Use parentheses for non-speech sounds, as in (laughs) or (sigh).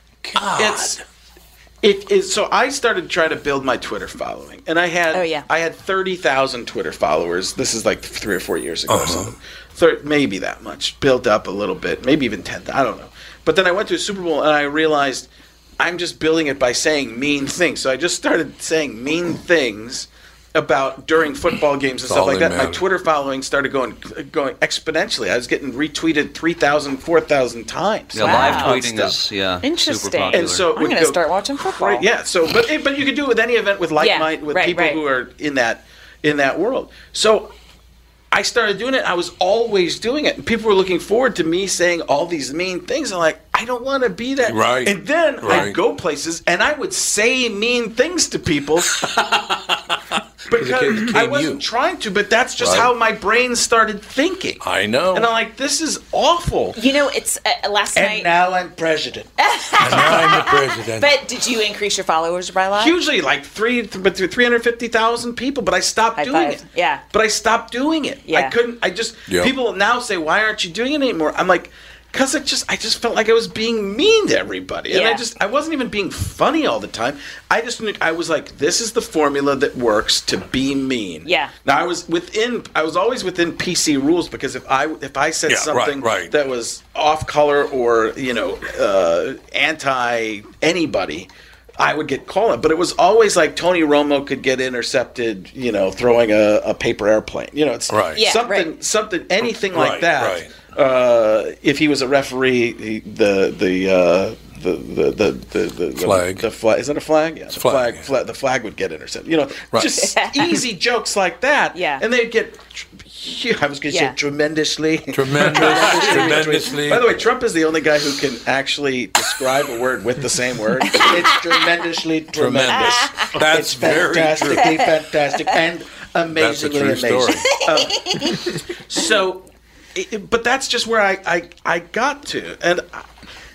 it's it is. So I started to try to build my Twitter following, and I had Oh, yeah. I had thirty thousand Twitter followers. This is like three or four years ago, Uh-huh. or something. Thir- maybe that much built up a little bit, maybe even ten. I don't know. But then I went to a Super Bowl, and I realized I'm just building it by saying mean things. So I just started saying mean things about during football games and That's all stuff like that that. My matters. Twitter following started going going exponentially. I was getting retweeted 3,000, 4,000 times. Yeah, live On tweeting stuff. is yeah super Interesting. popular. And so it I'm would gonna go start watching football. Right, yeah. So, but it- but you could do it with any event with like Yeah, mind with right, people right. who are in that in that world. So, I started doing it. I was always doing it. And people were looking forward to me saying all these mean things. I'm like, I don't want to be that. Right, And then right. I'd go places and I would say mean things to (laughs) people. became- because became I wasn't you. trying to, but that's just Right. how my brain started thinking. I know. And I'm like, this is awful. You know, it's uh, last And night. now I'm president. And now I'm the president. (laughs) but did you increase your followers by a lot? Hugely, like three, but three hundred fifty thousand people. But I stopped High doing five. it. Yeah. But I stopped doing it. Yeah. I couldn't. I just Yeah. people now say, "Why aren't you doing it anymore?" I'm like, "Cause I just, I just felt like I was being mean to everybody, and I Yeah. just, I wasn't even being funny all the time. I just, knew- I was like, this is the formula that works to be mean. Yeah. Now I was within, I was always within PC rules because if I, if I said Yeah, right, something right. that was off color or you know uh, anti anybody i would get called on. but it was always like tony romo could get intercepted you know throwing a, a paper airplane you know it's Right. Yeah, something right. something anything like Right, that right. Uh, if he was a referee, he, the the uh, the the the the, the flag. The, flag is that a flag? Yeah, the flag. Flag, The flag would get intercepted. You know, Right. (laughs) just easy jokes like that. Yeah, and they'd get. I was going to Yeah. say (laughs) tremendously. (laughs) Tremendous, tremendously. By the way, Trump is the only guy who can actually describe a word with the same word. It's tremendously tremendous. That's it's very true. fantastically fantastic and That's a amazingly true amazing. story. (laughs) Um, so, it- it- but that's just where I I, I got to, and I,